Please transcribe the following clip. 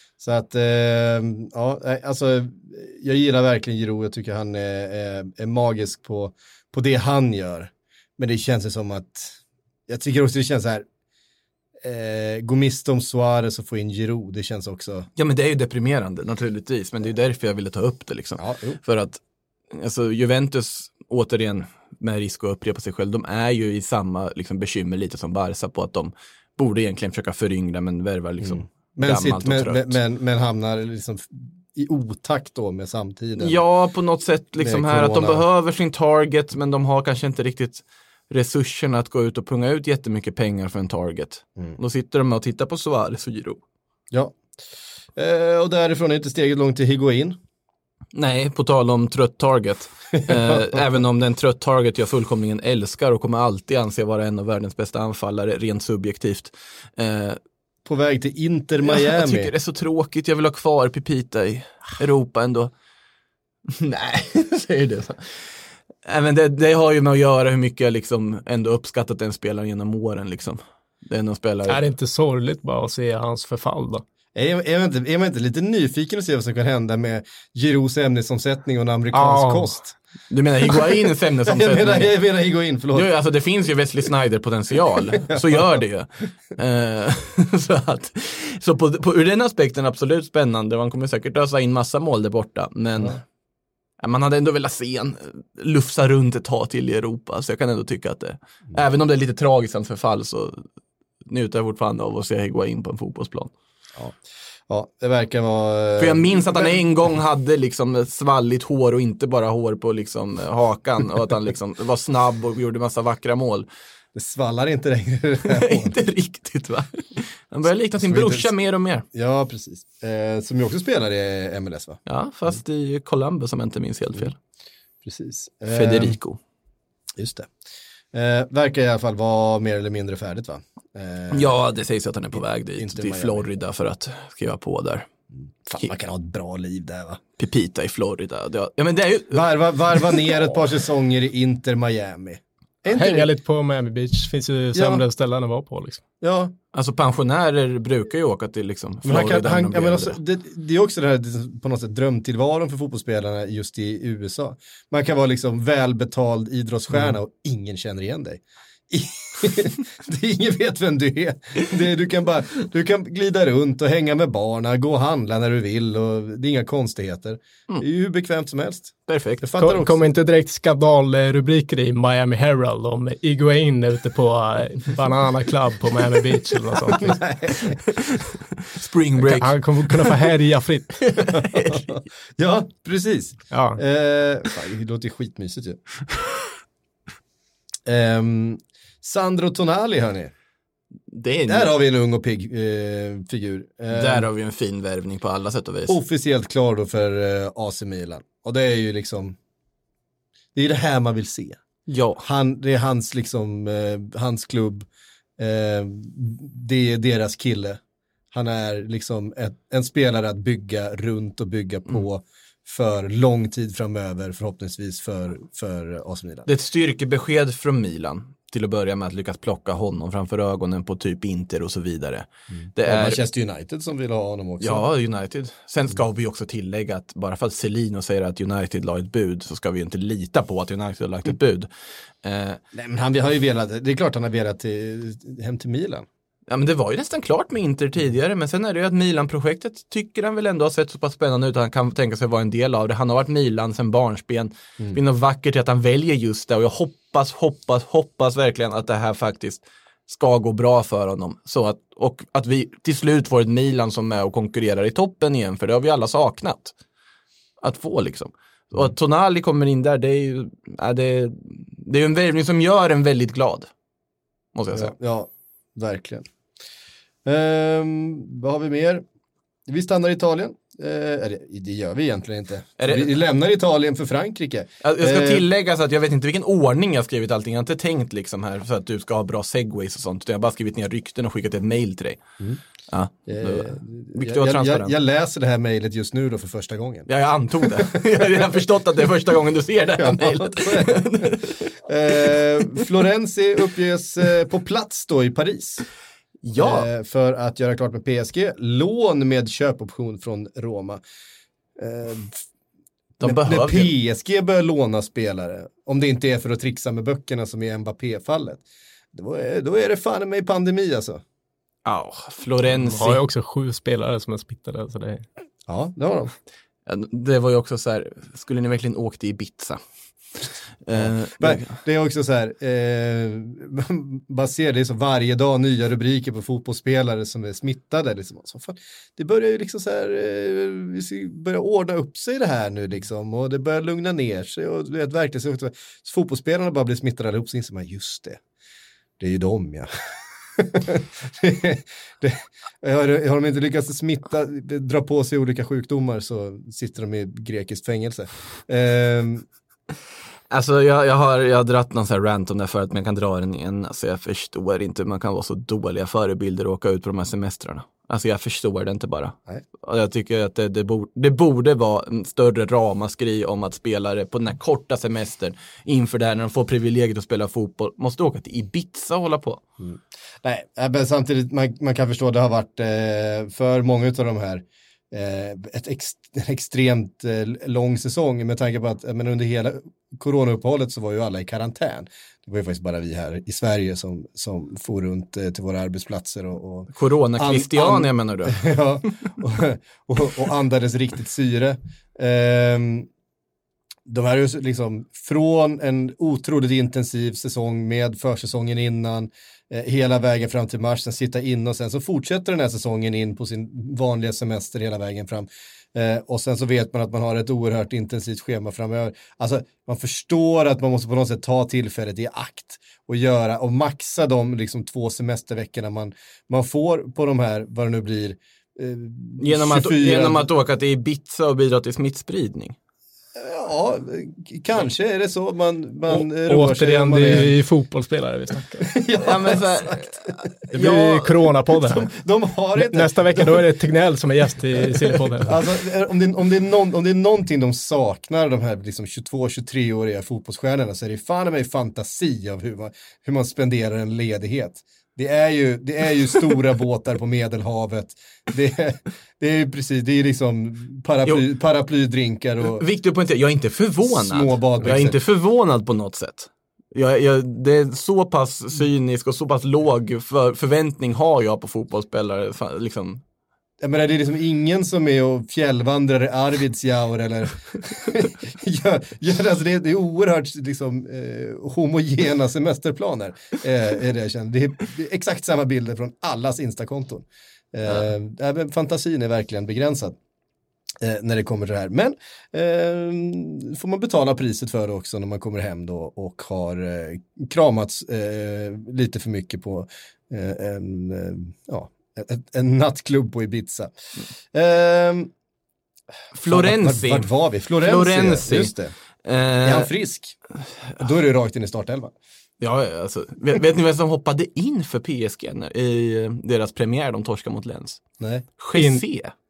Så att, eh, ja, alltså, jag gillar verkligen Giroud, jag tycker han är, är, är magisk på, på det han gör. Men det känns ju som att, jag tycker också det känns så här, eh, gå miste om Suarez och få in Giroud, det känns också, Ja, men det är ju deprimerande naturligtvis, men det är därför jag ville ta upp det liksom. ja. För att alltså, Juventus, återigen, med risk att upprepa sig själv, de är ju i samma liksom, bekymmer lite som Barca på att de borde egentligen försöka föryngra men värvar liksom Mm. men, sitt, och men, trött. men, men, hamnar liksom i otakt då med samtiden. Ja, på något sätt liksom här att de behöver sin target, men de har kanske inte riktigt resurserna att gå ut och punga ut jättemycket pengar för en target. Mm. Då sitter de och tittar på Suarez och Giroud. Ja. Eh, och därifrån är inte steget långt till Higuain. Nej, på tal om trött target. Eh, även om den trött target jag fullkomligen älskar och kommer alltid anse vara en av världens bästa anfallare, rent subjektivt. Eh, På väg till Inter jag tycker Miami. det är så tråkigt, jag vill ha kvar Pipita i Europa ändå. Nej, säger du men det, det har ju med att göra hur mycket jag liksom ändå uppskattat den spelaren genom åren. Liksom. Det är någon spelare. Är det inte sorgligt bara att se hans förfall då? Är, är, man inte, är man inte lite nyfiken att se vad som kan hända med Giroux ämnesomsättning och en amerikansk Ja. kost? Du menar Higuains Jag ämnesomsättning? menar, jag menar Higuain, förlåt. Jo, alltså det finns ju Wesley Snyder potential, så gör det ju. Eh, så att, så på, på, ur den aspekten absolut spännande, man kommer säkert ösa in massa mål där borta, men ja, man hade ändå velat se en lufsa runt ett tag till i Europa, så jag kan ändå tycka att det, även om det är lite tragiskt hans förfall, så njuter jag fortfarande av att se Higuain på en fotbollsplan. Ja, det verkar vara... För jag minns att han en gång hade liksom svalligt hår och inte bara hår på liksom hakan och att han liksom var snabb och gjorde massa vackra mål. Det svallar inte längre. inte riktigt va? Han börjar likna sin brorsa mer och mer. ja, precis. Eh, som ju också spelar i MLS, va? Ja, fast i Columbus om jag inte minns helt fel. Precis. Eh, Federico. Just det. Eh, verkar i alla fall vara mer eller mindre färdigt va? Eh, Ja, det sägs att han är på väg dit, inte till Miami. Florida för att skriva på där. Fan, man kan ha ett bra liv där va? Pipita i Florida. Ja, men det är ju, Varva, varva ner ett par säsonger i Inter Miami. Hänga det? lite på Miami Beach, finns ju sämre ställen att vara på liksom. Ja, alltså pensionärer brukar ju åka till liksom men han Florida. kan, han, ja, men alltså, det, det är också det här på något sätt drömtillvaron för fotbollsspelarna just i USA. Man kan vara liksom välbetald idrottsstjärna Mm. och ingen känner igen dig. det är ingen vet vem du är. Det, du, kan bara, du kan glida runt och hänga med barnen, gå och handla när du vill och det är inga konstigheter. Mm. Det är ju hur bekvämt som helst. Perfekt. Kom, kom inte direkt skandalrubriker i Miami Herald om Iguain ute på eh, Banana Club på Miami Beach eller något sånt. Liksom. Spring break. Han kommer kunna få härja fritt. Ja, precis. Ja. Eh, fan, det låter skitmysigt ju. Ehm, Sandro Tonali hörni. Är, Där har vi en ung och pigg eh, figur. Eh, där har vi en fin värvning på alla sätt och vis. Officiellt klar då för eh, AC Milan. Och det är ju liksom, det är det här man vill se. Ja, Han, det är hans, liksom, eh, hans klubb, eh, det är deras kille. Han är liksom ett, en spelare att bygga runt och bygga på för lång tid framöver, förhoppningsvis för, för AC Milan. det är ett styrkebesked från Milan till att börja med att lyckas plocka honom framför ögonen på typ Inter och så vidare. Det Och är, Manchester United som vill ha honom också. ja, United. Sen ska vi också tillägga att bara för att Celino säger att United la ett bud så ska vi inte lita på att United har lagt ett bud. Eh, Nej, men han har ju velat, det är klart han har velat till, hem till Milan. Ja men det var ju nästan klart med Inter tidigare men sen är det ju att Milan-projektet tycker han väl ändå har sett så pass spännande ut att han kan tänka sig vara en del av det. Han har varit Milan sedan barnsben. Mm. Det är något vackert i att han väljer just det och jag hoppas, hoppas, hoppas verkligen att det här faktiskt ska gå bra för honom. Så att, och att vi till slut får ett Milan som är och konkurrerar i toppen igen för det har vi alla saknat. Att få liksom. Och att Tonali kommer in där, det är ju ja, det är, det är en värvning som gör en väldigt glad. Måste jag säga. Ja, ja verkligen. Ehm, vad har vi mer? Vi stannar i Italien. Eh, det gör vi egentligen inte. Det- Vi lämnar Italien för Frankrike. Jag ska Eh, tillägga så att jag vet inte vilken ordning jag skrivit allting. Jag har inte tänkt liksom här så att du ska ha bra segways och sånt. Jag har bara skrivit ner rykten och skickat ett mail till dig. Ja, Eh, jag, jag, jag, läser det här mejlet just nu då för första gången. Ja, jag antog det. jag har redan förstått att det är första gången du ser det här mejlet. eh, Florenzi uppges eh, på plats då i Paris. Ja, Eh, för att göra klart med PSG. Lån med köpoption från Roma. Eh, de när, behöver när PSG börjar låna spelare, om det inte är för att trixa med böckerna som i Mbappé-fallet, då är, då är det fan med pandemi alltså. Ja, De Florenzi. har ju också sju spelare som är smittade. Så det. Ja, det har de. Det var ju också så här, skulle ni verkligen åkt till Ibiza? Eh, det är också så här, eh, man ser det så varje dag nya rubriker på fotbollsspelare som är smittade. Liksom. Så fan, det börjar ju liksom så här, eh, vi ska börja ordna upp sig det här nu liksom och det börjar lugna ner sig och du vet verkligen så, så fotbollsspelarna bara blir smittade allihop så inser man just det, det är ju dem ja. det, det, har, har de inte lyckats smitta, dra på sig olika sjukdomar så sitter de i grekiskt fängelse. Ehm, Alltså jag, jag, har, jag har dratt någon sån här rant om det förut men jag kan dra den igen. Alltså jag förstår inte hur man kan vara så dåliga förebilder och åka ut på de här semestrarna. Alltså jag förstår det inte bara. Nej. Och jag tycker att det, det, borde, det borde vara en större ramaskri om att spelare på den här korta semestern inför det här när de får privilegiet att spela fotboll måste åka till Ibiza och hålla på. Nej, äh, men samtidigt man, man kan förstå det har varit eh, för många av de här ett ex, en extremt eh, lång säsong med tanke på att eh, men under hela coronauppehållet så var ju alla i karantän. Det var ju faktiskt bara vi här i Sverige som, som for runt eh, till våra arbetsplatser och, och Corona-Christiania An- menar du? ja, och, och, och andades riktigt syre. Ehm, de här är liksom från en otroligt intensiv säsong med försäsongen innan, eh, hela vägen fram till mars, sen sitta in och sen så fortsätter den här säsongen in på sin vanliga semester hela vägen fram. Eh, och sen så vet man att man har ett oerhört intensivt schema framöver. Alltså man förstår att man måste på något sätt ta tillfället i akt och göra och maxa de liksom två semesterveckorna man, man får på de här, vad det nu blir, eh, Genom att, 24 genom att åka till Ibiza och bidra till smittspridning? Ja, kanske är det så man, man Och, roar sig. återigen, det är ju fotbollsspelare vi snackar. Ja, men så här, Det blir ju Ja. coronapodden här. De har inte... Nästa vecka då är det Tegnell som är gäst i Sillypodden. Alltså, om, det, om, det är någon, om det är någonting de saknar, de här liksom 22-23-åriga fotbollsstjärnorna, så är det fan mig fantasi av hur man, hur man spenderar en ledighet. Det är ju, det är ju stora båtar på Medelhavet. Det är, det är precis, det är liksom paraply, paraplydrinkar och... Viktigt att poängtera, jag är inte förvånad. Små badbyxor. jag är inte förvånad på något sätt. Jag, jag, det är så pass cynisk och så pass låg för, förväntning har jag på fotbollsspelare. Liksom. Jag menar, det är liksom ingen som är och fjällvandrar i Arvidsjaur eller... gör, gör, alltså det, är, det är oerhört liksom, eh, homogena semesterplaner. Eh, är det, jag känner. Det, är, det är exakt samma bilder från allas Instakonton. Eh, även fantasin är verkligen begränsad. Eh, när det kommer till det här. Men eh, får man betala priset för det också när man kommer hem då och har eh, kramats eh, lite för mycket på eh, en, eh, ja, ett, en nattklubb på Ibiza. Ehm, Florenzi. Vart, vart var vi? Florenzi, Florenzi. just det. Är han frisk? Då är det rakt in i startelvan. Ja, alltså, vet, vet ni vem som hoppade in för PSG när, i eh, deras premiär de torskade mot Lens? Nej. Jesse.